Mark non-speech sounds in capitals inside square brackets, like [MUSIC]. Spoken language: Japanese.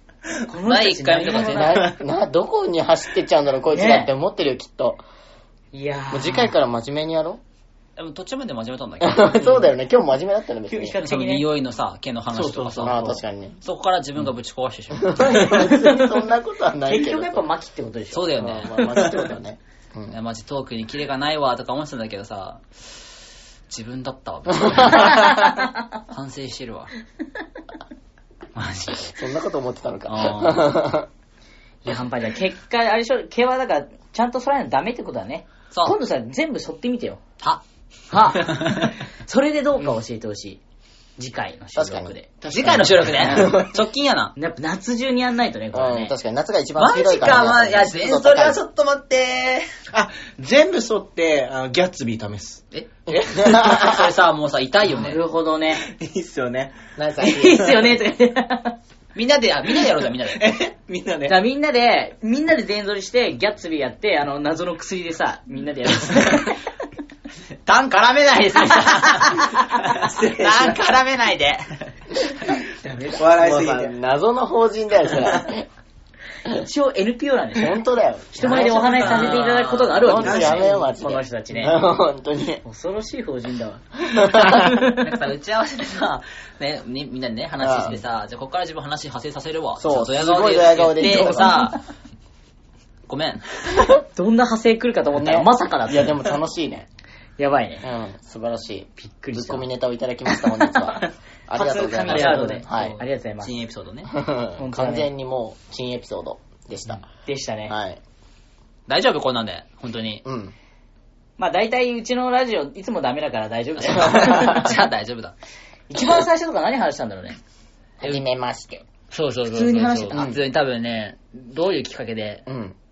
第1回目とか全然。な、な、どこに走ってっちゃうんだろう、こいつらって思ってるよ、きっと。いやーもう次回から真面目にやろでも途中まで真面目だったんだけう。そうだよね、今日真面目だったの別急にに比。較ど。そ的のね。匂いのさ、毛の話とかまあさ、確かにね。そこから自分がぶち壊してしまう。 [LAUGHS] 別にそんなことはない結けど。局やっぱ巻きってことでしょ。そうだよね。まあまあまあそうだよね。ういんやマジトークにキレがないわとか思ってたんだけどさ、自分だったわ。反省してるわ。マジで。そんなこと思ってたのかあ。いや、半端じゃない結果、あれでしょ、毛はだから、ちゃんと剃らないとダメってことだね。そう今度さ、全部剃ってみてよ。ははそれでどうか教えてほしい。次 [LAUGHS] 回の収録で。 [LAUGHS] 次回の収録ね。直近やな。やっぱ夏中にやんないとね、これうん、ね。確かに夏が一番マ強いジからか、ね。まあ、いや、全それはちょっと待って [LAUGHS] あ、全部剃って、あのギャッツビー試す。ええ [LAUGHS] それさ、もうさ、痛いよなね。るほどね。 [LAUGHS] いいっすよね。何歳いいっすよね、とか言って。みんなで、あみんなでやろうぜ、みんな [LAUGHS] で。えみんなだねか。らみんなで、みんなで全剃りして、ギャッツビーやって、あの、謎の薬でさ、みんなでやる。タン絡めないです [LAUGHS] ね。タン絡めないで。笑いもすうぎさて。謎の法人だよ、そ [LAUGHS] れ。一応 NPO なんでしょ本当だよ。人前でお話しさせていただくことがあるわけ本当やめようマジでこの人たちね。本当に。恐ろしい法人だ [LAUGHS] わ。 [LAUGHS] なんかさ、打ち合わせでさ、ね、みみんなでね、話してさ、じゃあここから自分話派生させるわ。そうさドヤ顔で言すごいドヤ顔で言って言ってたからさ、ごめん。どんな派生来るかと思ったら、ねまさかだった。いや、でも楽しいね。やばいうね。ん、素晴らしい。びっくりしツッた。コミネタをいただきました、本日 [LAUGHS] は。ありがとうございま初神す。ワードで。ははいい。あ。りがとうございます。新エピソードね。本当だね完全にもう、新エピソードでした。でしたね。はい。大丈夫こんなんで、本当 [LAUGHS] に。うん。まあ大体うちのラジオいつもダメだから大丈夫じだよ。ゃあ大丈夫だ。 [LAUGHS] 一番最初とか何話したんだろうね。はじめまして。そうそうそうそう。普通に話してた普通に多分ね、どういうきっかけでうん。